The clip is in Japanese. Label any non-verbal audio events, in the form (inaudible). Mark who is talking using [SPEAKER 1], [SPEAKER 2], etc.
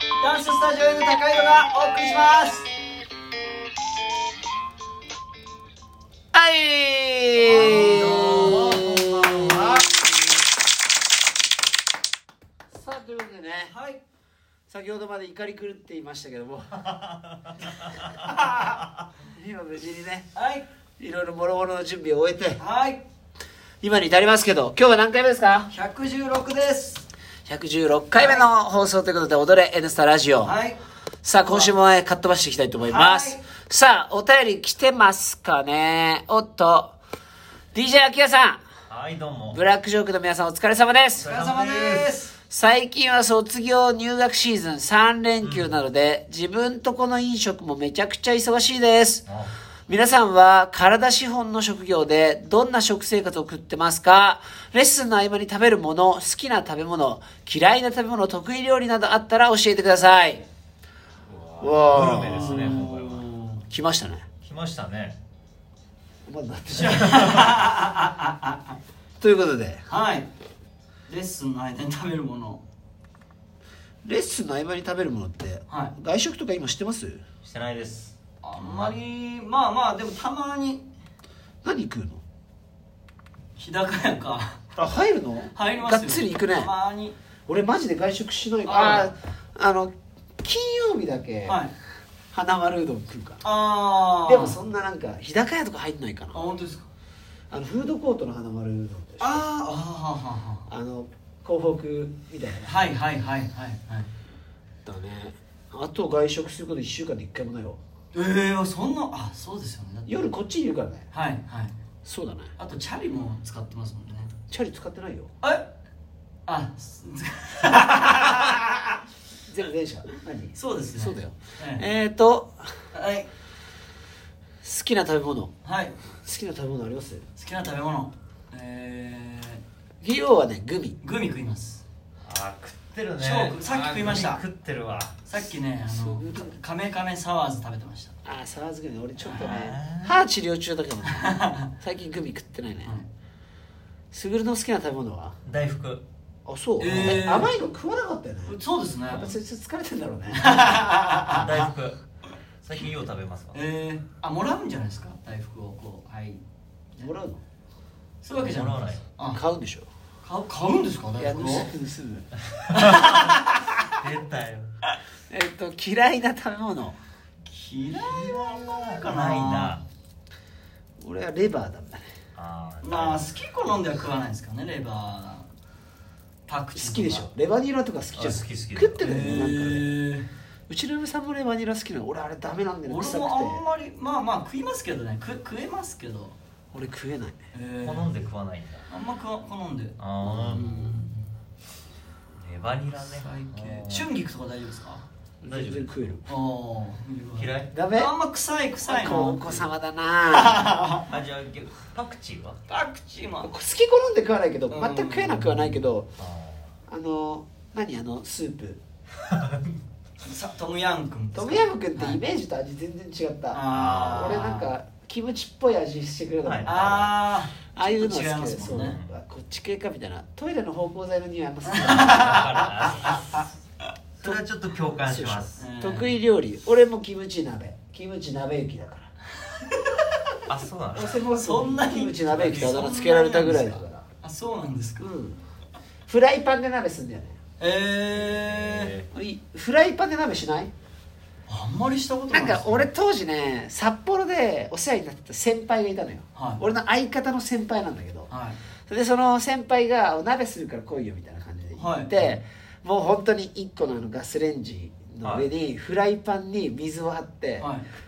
[SPEAKER 1] ダンススタジオ N 高井戸がお送りします
[SPEAKER 2] はい
[SPEAKER 1] どうもこんばんは
[SPEAKER 2] さあということでね
[SPEAKER 1] はい
[SPEAKER 2] 先ほどまで怒り狂っていましたけども (laughs) 今無事にね
[SPEAKER 1] はい
[SPEAKER 2] いろいろ諸々の準備を終えて
[SPEAKER 1] はい
[SPEAKER 2] 今に至りますけど今日は何回目ですか
[SPEAKER 1] 116です
[SPEAKER 2] 116回目の放送ということで「踊れ N スタラジオ」
[SPEAKER 1] はい
[SPEAKER 2] さあ今週もねかっ飛ばしていきたいと思います、
[SPEAKER 1] はい
[SPEAKER 2] さあお便り来てますかねおっと DJ アキヤさ
[SPEAKER 3] はいどうんも
[SPEAKER 2] ブラックジョークの皆さんお疲れ様で
[SPEAKER 1] お
[SPEAKER 2] す
[SPEAKER 1] 疲れ様です
[SPEAKER 2] 最近は卒業入学シーズン3連休なので、自分とこの飲食もめちゃくちゃ忙しいです
[SPEAKER 3] あ
[SPEAKER 2] 皆さんは体資本の職業でどんな食生活を送ってますかレッスンの合間に食べるもの、好きな食べ物、嫌いな食べ物、得意料理などあったら教えてください。わ
[SPEAKER 3] グルメですね今回は
[SPEAKER 2] 来ましたね。
[SPEAKER 3] 来ましたね
[SPEAKER 2] まだなってない。 (laughs) ということで、
[SPEAKER 1] はいレッスンの間に食べるもの
[SPEAKER 2] レッスンの合間に食べるものって、
[SPEAKER 1] は
[SPEAKER 2] 外食とか今知ってます
[SPEAKER 3] してないです
[SPEAKER 1] あんまりまあまあでもたまに
[SPEAKER 2] 何食うの
[SPEAKER 1] 日高屋か
[SPEAKER 2] あ、入るの
[SPEAKER 1] 入りますよ
[SPEAKER 2] がっつり行くね
[SPEAKER 1] たまに
[SPEAKER 2] 俺マジで外食しないか
[SPEAKER 1] あ
[SPEAKER 2] ら、あの、金曜日だけ、
[SPEAKER 1] はい
[SPEAKER 2] 花丸うどん食うか
[SPEAKER 1] ああ
[SPEAKER 2] ら。でもそんななんか、日高屋とか入んないか
[SPEAKER 1] あ
[SPEAKER 2] な。
[SPEAKER 1] 本当ですか
[SPEAKER 2] あのフードコートの花丸うどんでしょあ
[SPEAKER 1] あーあは
[SPEAKER 2] の広北みたい
[SPEAKER 1] はははいはいはいはいはい
[SPEAKER 2] なだねあと外食すること1週間で1回もないよ
[SPEAKER 1] えー、そんなあそうですよねだって
[SPEAKER 2] 夜こっちにいるからね
[SPEAKER 1] はいはい
[SPEAKER 2] そうだね
[SPEAKER 1] あとチャリも使ってますもんね
[SPEAKER 2] チャリ使ってないよ
[SPEAKER 1] えあ (laughs) す
[SPEAKER 2] 全部電車何
[SPEAKER 1] そうですね
[SPEAKER 2] そうだよ、
[SPEAKER 1] え
[SPEAKER 2] えっ、ー、と
[SPEAKER 1] えはい
[SPEAKER 2] 好きな食べ物好
[SPEAKER 1] はい
[SPEAKER 2] きな食べ物あります
[SPEAKER 1] 好きな食べ物え
[SPEAKER 2] 費用はねグミ
[SPEAKER 1] ー、グミ食います
[SPEAKER 3] あー食ってる
[SPEAKER 1] そう
[SPEAKER 3] ね
[SPEAKER 1] 食さっき食いました
[SPEAKER 3] あーグミ食ってるわ
[SPEAKER 1] さっきねあ
[SPEAKER 2] そ
[SPEAKER 1] の
[SPEAKER 2] う
[SPEAKER 1] カメカメサワーズ食べてました
[SPEAKER 2] ああサワーグミ俺ちょっとね
[SPEAKER 3] あー
[SPEAKER 2] 歯治療中だから、ね、最近グミ食ってないね
[SPEAKER 1] はい
[SPEAKER 2] すぐるの好きな食べ物は
[SPEAKER 3] 大福
[SPEAKER 2] あそう、
[SPEAKER 1] えー
[SPEAKER 2] え甘いの食わなかったよね
[SPEAKER 1] (laughs) そうですね
[SPEAKER 2] やっぱそいつ疲れてんだろうね
[SPEAKER 3] 大福最近よう食べますか
[SPEAKER 1] えー、あもらうんじゃないですか大福をこうはい
[SPEAKER 2] (laughs) もらうの
[SPEAKER 1] そういうわけじゃない
[SPEAKER 3] もらわない
[SPEAKER 1] あ
[SPEAKER 2] 買うんでしょ
[SPEAKER 1] 買う買うんですか
[SPEAKER 2] いや
[SPEAKER 1] 大
[SPEAKER 2] 盗
[SPEAKER 1] 福
[SPEAKER 2] む盗
[SPEAKER 1] を
[SPEAKER 2] む
[SPEAKER 3] 出たよ
[SPEAKER 2] えっと嫌いな食べ物
[SPEAKER 1] 嫌いはないかな
[SPEAKER 3] ないな
[SPEAKER 2] 俺はレバーだね
[SPEAKER 3] あー
[SPEAKER 1] まあ好き好んでは食わないですからねレバーパク
[SPEAKER 2] 好
[SPEAKER 1] チーとか
[SPEAKER 2] きでしょレバニラとか好きじゃん
[SPEAKER 3] あ好き好き
[SPEAKER 2] 食って
[SPEAKER 1] へ
[SPEAKER 2] るよねなんかね
[SPEAKER 1] ー
[SPEAKER 2] うちの嫁さんもレバニラ好きなの俺あれダメなんだよね臭
[SPEAKER 1] 俺
[SPEAKER 2] くて
[SPEAKER 1] もあんまりまあまあ食いますけどねく食えますけど
[SPEAKER 2] 俺食えないね
[SPEAKER 3] 好んで食わないんだ
[SPEAKER 1] あんま食わ好んで
[SPEAKER 3] あーレバニラね
[SPEAKER 1] 最近
[SPEAKER 3] あー
[SPEAKER 1] 春菊とか大丈夫ですか
[SPEAKER 3] 大丈夫
[SPEAKER 2] 全然食える
[SPEAKER 1] ああ
[SPEAKER 3] 嫌い
[SPEAKER 2] ダメ
[SPEAKER 1] あんま臭い臭いの
[SPEAKER 2] お子様だ (laughs) な
[SPEAKER 3] あじゃあパクチーは
[SPEAKER 1] パクチーも
[SPEAKER 2] 好き好んで食わないけど
[SPEAKER 1] うん
[SPEAKER 2] 全く食えなくはないけど
[SPEAKER 3] あ
[SPEAKER 2] あの何あのスープ
[SPEAKER 1] さトムヤン君
[SPEAKER 2] トムヤムクンって
[SPEAKER 1] はい
[SPEAKER 2] イメージと味全然違った
[SPEAKER 1] あー
[SPEAKER 2] 俺なんかキムチっぽい味してくれたの
[SPEAKER 3] はい
[SPEAKER 1] あ
[SPEAKER 2] ああいうの好き
[SPEAKER 1] 違いま
[SPEAKER 2] ですそ
[SPEAKER 1] も
[SPEAKER 2] うんね
[SPEAKER 1] ね
[SPEAKER 2] こっち系かみたいなトイレの芳香剤の匂いあんま好きじゃ (laughs)
[SPEAKER 3] ー
[SPEAKER 2] ない
[SPEAKER 3] だからそれはちょっと共感します
[SPEAKER 1] うん
[SPEAKER 2] 得意料理俺もキムチ鍋キムチ鍋行きだから
[SPEAKER 3] あそうなの
[SPEAKER 2] 俺も
[SPEAKER 1] そんなに
[SPEAKER 2] キムチ鍋行きってあだ名つけられたぐらいだから
[SPEAKER 1] あそうなんですか
[SPEAKER 2] うんフライパンで鍋すんだよね
[SPEAKER 1] ええ
[SPEAKER 2] いフライパンで鍋しない
[SPEAKER 1] あんまりしたことな
[SPEAKER 2] ないん
[SPEAKER 1] です
[SPEAKER 2] か
[SPEAKER 1] ね
[SPEAKER 2] 俺当時ね札幌でお世話になってた先輩がいたのよ、
[SPEAKER 1] はい
[SPEAKER 2] 俺の相方の先輩なんだけど、
[SPEAKER 1] はい
[SPEAKER 2] それでその先輩が「お鍋するから来いよ」みたいな感じで言って、
[SPEAKER 1] はい
[SPEAKER 2] もう本当に1個のあのガスレンジの上にフライパンに水を張って、
[SPEAKER 1] はい